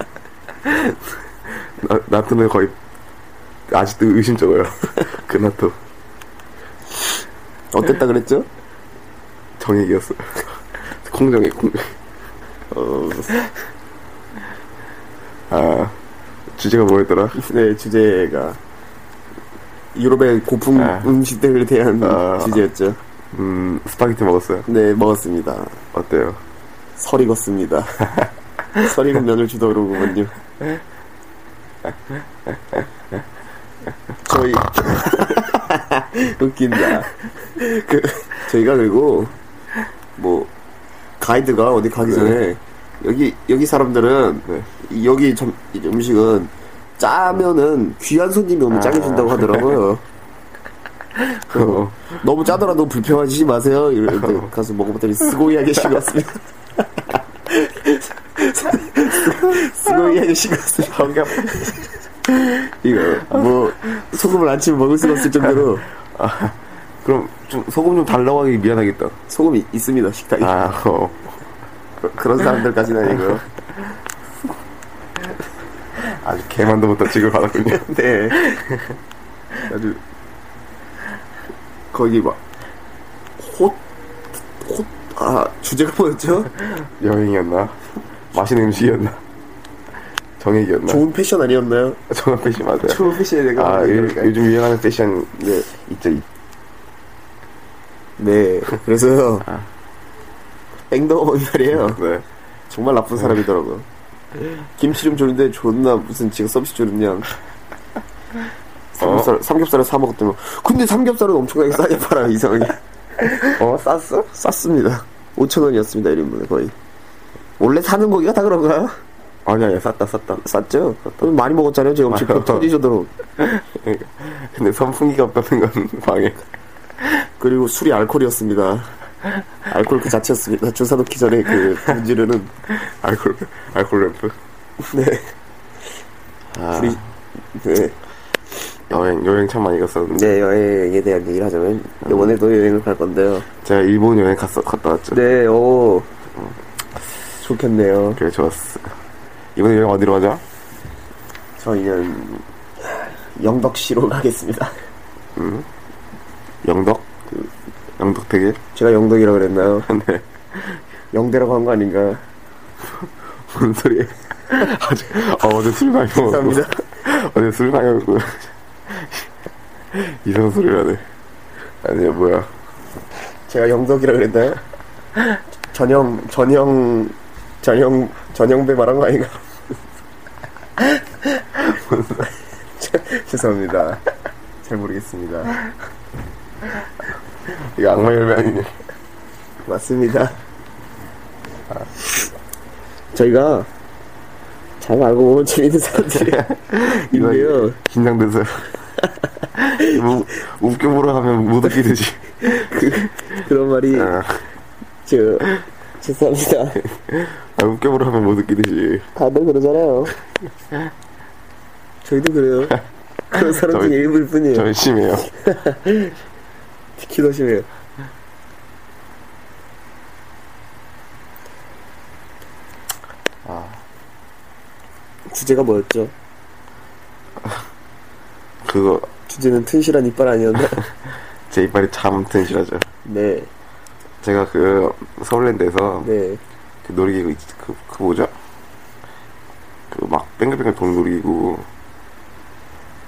나, 나토는 거의, 아직도 의심적어요. 그 나토. 어땠다 그랬죠? 정액이었어요. 콩정액, 콩정액. 어, 아, 주제가 뭐였더라? 네 주제가 유럽의 고풍 아. 음식들에 대한 아. 주제였죠. 음, 스파게티 먹었어요. 네 먹었습니다. 어때요? 설 익었습니다. 설 익은 면을 주다 그러군요. 저희 웃긴다. 그 저희가 그리고 뭐 가이드가 어디 가기 전에 여기 여기 사람들은 네. 이- 여기 점, 이 음식은 짜면은 귀한 손님이 오면 짜게 준다고 하더라고요. 어, 너무 짜더라도 불평하지 마세요. 이렇게 가서 먹어봤더니 스고이 아저씨 같습니다. 스고이 아저씨 같습니다. 뭔가 이거 뭐 소금을 안 치면 먹을 수가 없을 정도로 그럼 좀 소금 좀 달라고 하기 미안하겠다. 소금이 있습니다 식당에 아, 어. 그- 그런 사람들까지는 아니고요. 아주 개만도 못한 직을 받았군요. 네. 아주 거기 막호호아 주제가 뭐였죠? 여행이었나? 맛있는 음식이었나? 정액이었나? 좋은 패션 아니었나요? 정액 패션 맞아요. 좋은 패션이 내가 아, 아, 요, 그러니까. 요즘 유행하는 패션, 네, 있죠. 있- 네 그래서 아. 뺑덕어머니 말이에요 네. 정말 나쁜 사람이더라고요 김치 좀 줬는데 존나 무슨 지가 섭씨 줬냐 삼겹살, 삼겹살을 사 먹었더니 근데 삼겹살은 엄청나게 싸게 팔아 이상하게 어, 쌌어? 쌌습니다 5천원이었습니다 1인분에 거의 원래 사는 고기가 다 그런가요? 아니, 아니, 쌌다, 쌌다. 쌌죠? 그럼 많이 먹었잖아요 제가 엄청 맞아요. 터지셔도록 근데 선풍기가 없다는 건 방해. 그리고 술이 알코올이었습니다. 알코올 그 자체였습니다. 주사도 키 전에 그 문지르는 알콜, 알콜 램프. 네. 불이 네. 여행, 여행 참 많이 갔었는데. 네 여행에 대한 얘기를 하자면 이번에도 여행을 갈 건데요. 제가 일본 여행 갔어, 갔다 왔죠. 네, 오 좋겠네요. 그래, 좋았어. 이번에 여행 어디로 가자? 저희는 영덕시로 가겠습니다. 영덕? 그 영덕대게? 제가 영덕이라고 그랬나요? 네. 영대라고 한 거 아닌가? 무슨 소리예요? 어제, 어, 어제 술 많이 먹었고. 죄송합니다. 어제 술 많이 먹고. 이상한 소리를 하네. 아니, 뭐야. 제가 영덕이라고 그랬나요? 전형 전형 전형 전형배 말한 거 아닌가? 죄- 죄송합니다. 잘 모르겠습니다. 이거 악마 열매 아니냐. 맞습니다. 아. 저희가 잘 알고 보면 재밌는 사람들인데요. 긴장돼서. 뭐, 웃겨 보러 가면 못 웃기듯이. 그런 말이 아, 저 죄송합니다. 아, 웃겨 보러 가면 못 웃기듯이. 다들 그러잖아요. 저희도 그래요. 그런 사람 중에 저희- 일부일 뿐이에요. 저 심해요. 특히 더 심해요. 아. 주제가 뭐였죠? 그거, 주제는 튼실한 이빨 아니었나? 제 이빨이 참 튼실하죠. 네, 제가 그, 서울랜드에서 네, 그 놀이기구 있- 그, 그 뭐죠? 그 막 뱅글뱅글 돈 놀이기구